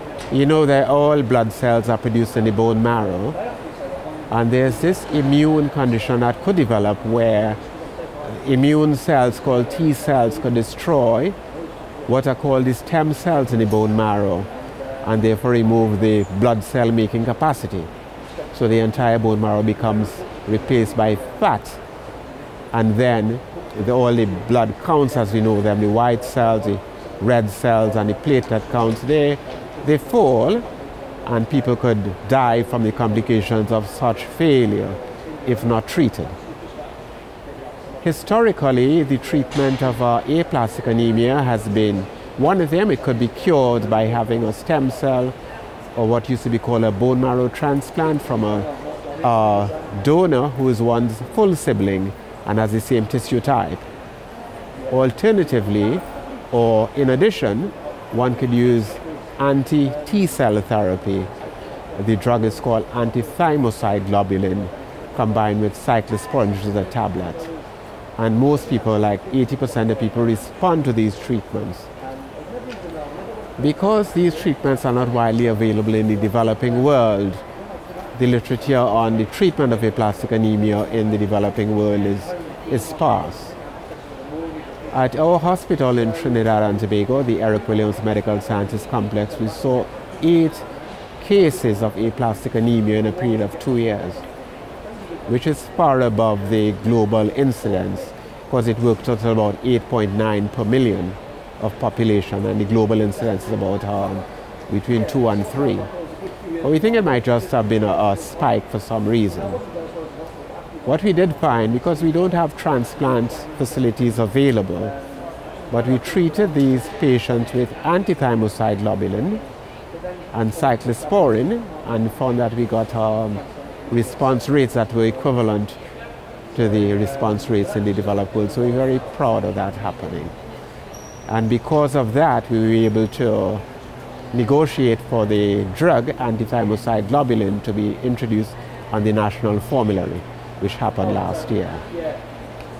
You know that all blood cells are produced in the bone marrow, and there's this immune condition that could develop where immune cells called T cells could destroy what are called the stem cells in the bone marrow and therefore remove the blood cell making capacity. So the entire bone marrow becomes replaced by fat and then the, all the blood counts as we know them, the white cells, the red cells, and the platelet counts, they, they fall, and people could die from the complications of such failure if not treated. Historically, the treatment of uh, aplastic anemia has been one of them, it could be cured by having a stem cell or what used to be called a bone marrow transplant from a, a donor who is one's full sibling and has the same tissue type. Alternatively, or in addition, one could use anti-T cell therapy. The drug is called antithymocyte globulin combined with cyclosporin, which is a tablet. And most people, like 80% of people, respond to these treatments. Because these treatments are not widely available in the developing world, the literature on the treatment of aplastic anemia in the developing world is, is sparse. At our hospital in Trinidad and Tobago, the Eric Williams Medical Sciences Complex, we saw eight cases of aplastic anemia in a period of two years, which is far above the global incidence because it worked out about 8.9 per million of population and the global incidence is about um, between two and three. But we think it might just have been a, a spike for some reason. What we did find, because we don't have transplant facilities available, but we treated these patients with antithymocyte globulin and cyclosporin and found that we got um, response rates that were equivalent to the response rates in the developed world. So we're very proud of that happening. And because of that, we were able to negotiate for the drug antithymocyte globulin to be introduced on the national formulary, which happened last year.